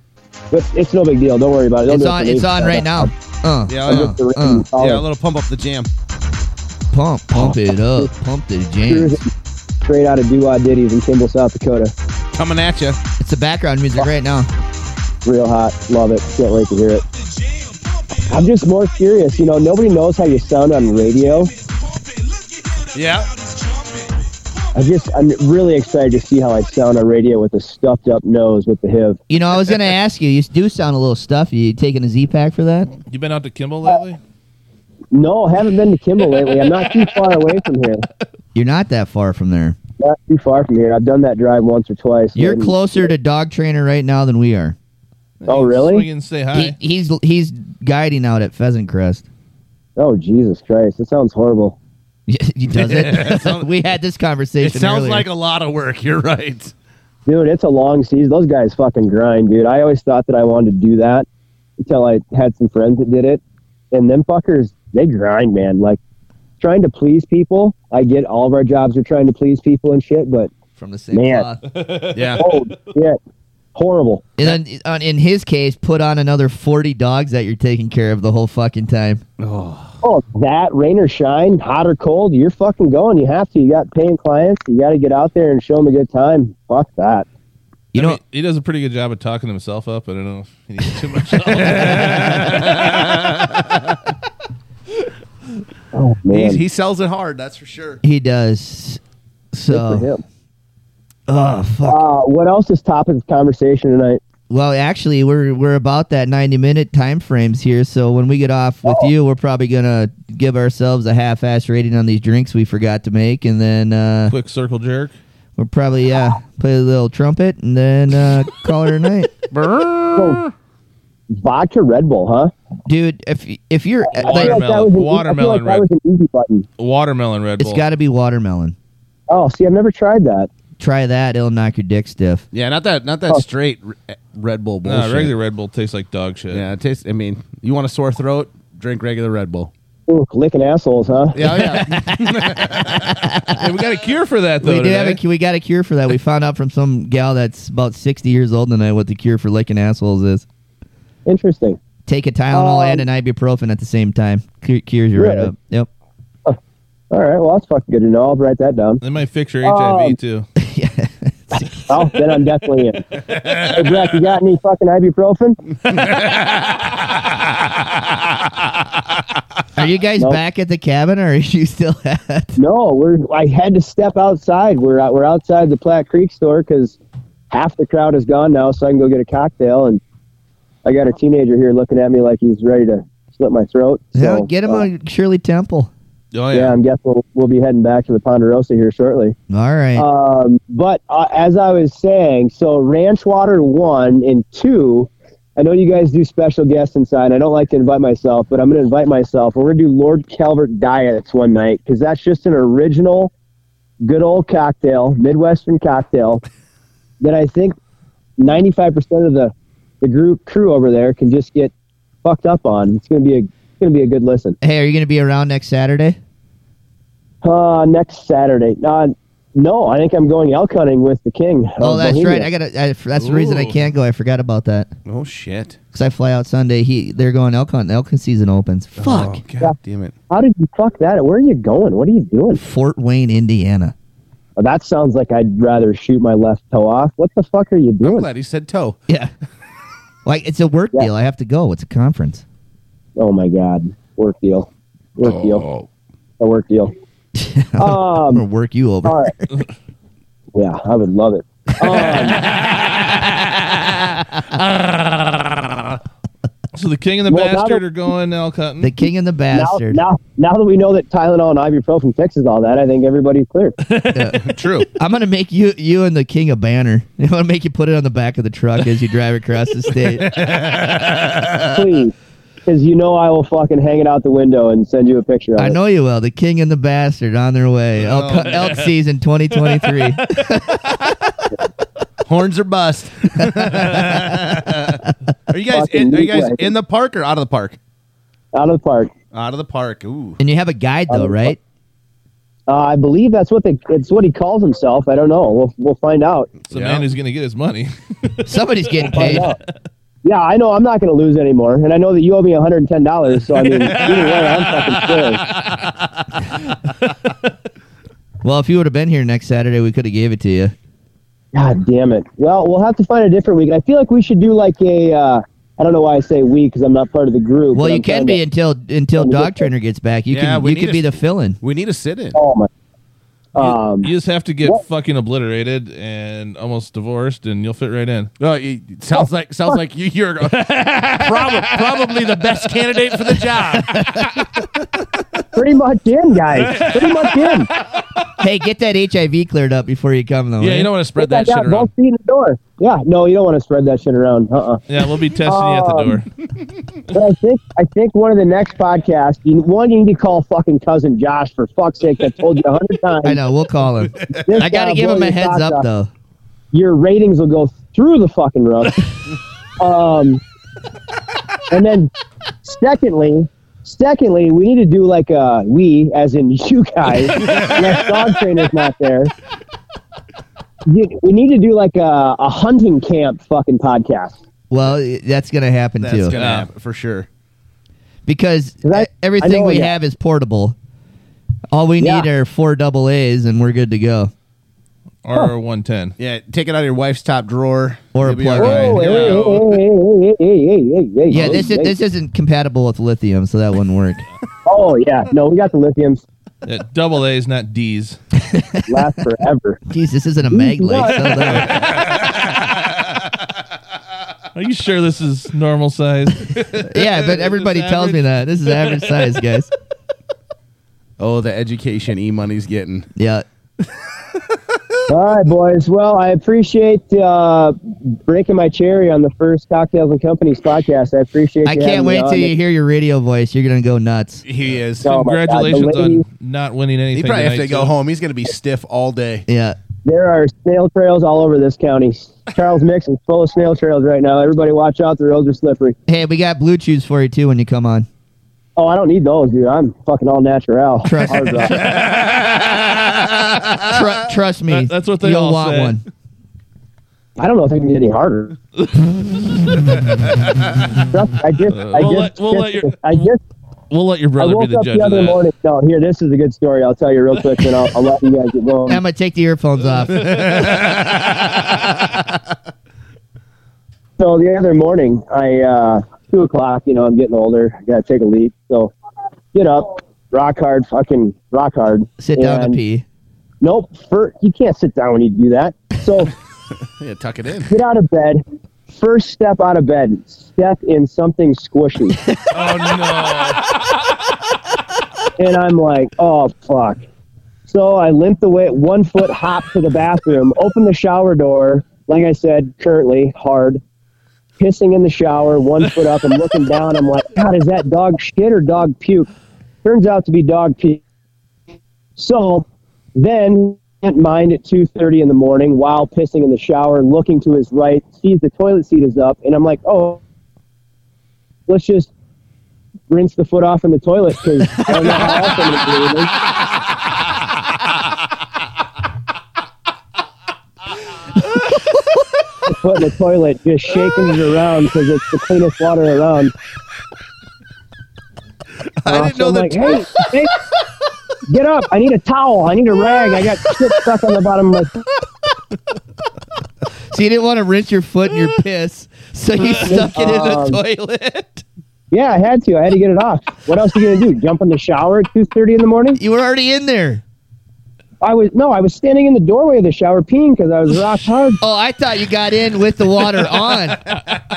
But it's no big deal. Don't worry about it. They'll It's do it on for me. it's on right now. Uh, Yeah, uh, yeah. uh, yeah, a little pump up the jam. pump pump it up, pump the jams. Straight out of Doo-Wah Diddy's in Kimball, South Dakota. Coming at you. It's the background music right now. Real hot. Love it. Can't wait to hear it. I'm just more curious. You know, nobody knows how you sound on radio. Yeah. I just, I'm really excited to see how I sound on radio with a stuffed up nose with the HIV. You know, I was gonna ask you. You do sound a little stuffy. You taking a Z pack for that? You been out to Kimball lately? No, I haven't been to Kimball lately. I'm not too far away from here. You're not that far from there. Not too far from here. I've done that drive once or twice. You're And- closer to dog trainer right now than we are. Oh, really? Swing and say hi. He, he's he's guiding out at Pheasant Crest. Oh, Jesus Christ. That sounds horrible. he does it. we had this It conversation. sounds earlier. like a lot of work. You're right. Dude, it's a long season. Those guys fucking grind, dude. I always thought that I wanted to do that until I had some friends that did it. And them fuckers, they grind, man. Like, trying to please people. I get all of our jobs are trying to please people and shit, but from the same Man. cloth. Yeah. oh, shit. Horrible. And then on, in his case, put on another 40 dogs that you're taking care of the whole fucking time. Oh, that rain or shine, hot or cold, you're fucking going. You have to. You got paying clients. You got to get out there and show them a good time. Fuck that. You I know, mean, he does a pretty good job of talking himself up. I don't know if he needs too much help. Oh man, He, he sells it hard, that's for sure. he does. good for So, him. oh, fuck. Uh, what else is topic of conversation tonight? Well, actually, we're we're about that 90 minute time frames here. So when we get off Oh. with you, we're probably gonna give ourselves a half ass rating on these drinks we forgot to make, and then uh, Quick circle jerk. we'll probably yeah play a little trumpet and then uh, call it a night, Oh, vodka Red Bull, huh? dude. If if you're I like, feel like that was an, I Watermelon feel like that was an easy button. Watermelon Red it's Bull. got to be watermelon. Oh, see, I've never tried that. Try that; it'll knock your dick stiff. Yeah, not that not that straight r- Red Bull bullshit. Nah, regular Red Bull tastes like dog shit. Yeah, it tastes. I mean, you want a sore throat? Drink regular Red Bull. Ooh, licking assholes, huh? Yeah, yeah. Hey, we got a cure for that though. we do have today. a, we got a cure for that. We found out from some gal that's about sixty years old tonight what the cure for licking assholes is. Interesting. Take a Tylenol Um, and an ibuprofen at the same time. Cure, cures you right Really? up. Yep. All right, well, that's fucking good to know. I'll write that down. They might fix your HIV Um, too. Oh, then I'm definitely in. hey, Brett, you got any fucking ibuprofen? Are you guys Nope. back at the cabin, or are you still at? No, we're. I had to step outside. We're out, we're outside the Platte Creek store because half the crowd is gone now, so I can go get a cocktail. And I got a teenager here looking at me like he's ready to slit my throat. No, So, get him uh, on Shirley Temple. yeah. I'm guessing we'll, we'll be heading back to the Ponderosa here shortly. All right. Um, but uh, as I was saying, so Ranch Water one and two. I know you guys do special guests inside. I don't like to invite myself, but I'm going to invite myself. We're going to do Lord Calvert diets one night because that's just an original, good old cocktail, Midwestern cocktail that I think 95% of the the group crew over there can just get fucked up on. It's going to be a it's going to be a good listen. Hey, are you going to be around next Saturday? Uh, next Saturday. Uh, no, I think I'm going elk hunting with the king. Oh, of that's Bohemia. right. I got. to That's the reason I Ooh. can't go. I forgot about that. Oh shit! Because I fly out Sunday. He, they're going elk hunt. Elk hunt season opens. Oh. Fuck. Oh, God damn it! How did you fuck that? Where are you going? What are you doing? Fort Wayne, Indiana. Oh, that sounds like I'd rather shoot my left toe off. What the fuck are you I'm doing? glad he said toe. Yeah. like it's a work deal. I have to go. It's a conference. Oh my god, work deal, work deal, a work deal. um, I'm gonna work you over. all right. yeah, I would love it. So the king and the Well, now bastard that- are going elk hunting. The king and the Now, bastard. now, now that we know that Tylenol and ibuprofen fixes all that, I think everybody's clear. True. I'm gonna make you you and the king a banner. I'm gonna make you put it on the back of the truck as you drive across the state. Please, because you know I will fucking hang it out the window and send you a picture of I it. know you will. The king and the bastard on their way. Elk, Oh, man. elk season 2023. Horns are bust. are you guys in, are you guys Fucking in the park or out of the park? Out of the park. Out of the park. Ooh. And you have a guide though, right? Uh, I believe that's what they, it's what he calls himself. I don't know. We'll, we'll find out. It's the man who's going to get his money. Somebody's getting Find paid. out. Yeah, I know. I'm not going to lose anymore, and I know that you owe me 110 dollars. So I mean, either way, I'm fucking screwed. Well, if you would have been here next Saturday, we could have gave it to you. God damn it. Well, we'll have to find a different week. I feel like we should do like a. Uh, I don't know why I say we because I'm not part of the group. Well, but you I'm can trying be to- until until dog trainer gets back. You Yeah, can we you need could a- be the fill-in. We need a sit in. Oh my. Um, You just have to get fucking obliterated and almost divorced, and you'll fit right in. Oh, it sounds like sounds like you, you're probably, probably the best candidate for the job. pretty much in, guys. Pretty much in. Hey, get that HIV cleared up before you come though. eh? Yeah, you right? don't want to spread I that shit got both around. feet in the door. Yeah, no, you don't want to spread that shit around. Uh-uh. Yeah, we'll be testing you at Um, the door. But I think I think one of the next podcasts, you, one you need to call fucking cousin Josh for fuck's sake. I told you a hundred times. I know. We'll call him. This I gotta guy give blow him a your heads socks up off. though. Your ratings will go through the fucking roof. um, and then, secondly, secondly, we need to do like a we, as in you guys. unless dog trainer's not there. You- We need to do like a, a hunting camp fucking podcast. Well, i- that's gonna happen That's too gonna happen for sure. because I- e- I everything know we that. have is portable. All we Yeah. need are four double A's and we're good to go. RR one ten. Yeah, take it out of your wife's top drawer Or a You'll be all plug. right. Oh, hey, Yeah. hey, hey, hey, hey, hey, hey, hey, hey, Yeah, hey, this hey. is, this isn't compatible with lithium, so that wouldn't work. Oh yeah, no, we got the lithiums Yeah, double A's, not D's. last forever. Jeez, this isn't a mag light. settle down. Are you sure this is normal size? Oh Yeah, but everybody tells me that this is average size, guys. Oh, the education e money's getting. Yeah. All right, boys. Well, I appreciate uh, breaking my cherry on the first Cocktails and Companies podcast. I appreciate. I you can't having me wait on. till you hear your radio voice. You're gonna go nuts. He is. Oh, my God, the Congratulations lady- on not winning anything. he probably have tonight, to go too. home. He's gonna be stiff all day. Yeah. There are snail trails all over this county. Charles Mix is full of snail trails right now. Everybody, watch out. The roads are slippery. Hey, we got blue chews for you too when you come on. Oh, I don't need those, dude. I'm fucking all natural. Trust- Hard rock. Tru- trust me. That- that's what they you'll all want say. one. I don't know if I can get any harder. Trust me, I just, I uh, We'll just, let- we'll let your- I just We'll let your I brother be woke the up judge the of other that. morning. No, here, this is a good story. I'll tell you real quick, and I'll, I'll let you guys get going. Emma, take the earphones off. So the other morning, I uh, two o'clock. You know, I'm getting older. I gotta take a leak. So get up, rock hard, fucking rock hard. Sit down to and- pee. Nope, fir- you can't sit down when you do that. So Yeah, tuck it in. get out of bed. First step out of bed, step in something squishy. Oh no! and I'm like, oh fuck. So I limped away, one foot hop to the bathroom, open the shower door. Like I said, currently hard, pissing in the shower, one foot up, and looking down. I'm like, God, is that dog shit or dog puke? Turns out to be dog puke. So then, can't mind at 2:30 in the morning, while pissing in the shower, looking to his right, sees the toilet seat is up, and I'm like, oh, let's just rinse the foot off in the toilet because I don't know how else I'm gonna do it. The foot in the toilet, just shaking it around because it's the cleanest water around. I didn't know that. hey, hey, get up! I need a towel. I need a rag. I got shit stuck on the bottom of my. So you didn't want to rinse your foot in your piss, so you stuck it in Um, the toilet. Yeah, I had to. I had to get it off. What else are you gonna do? Jump in the shower at two thirty in the morning? You were already in there. I was no, I was standing in the doorway of the shower peeing because I was rock hard. Oh, I thought you got in with the water on.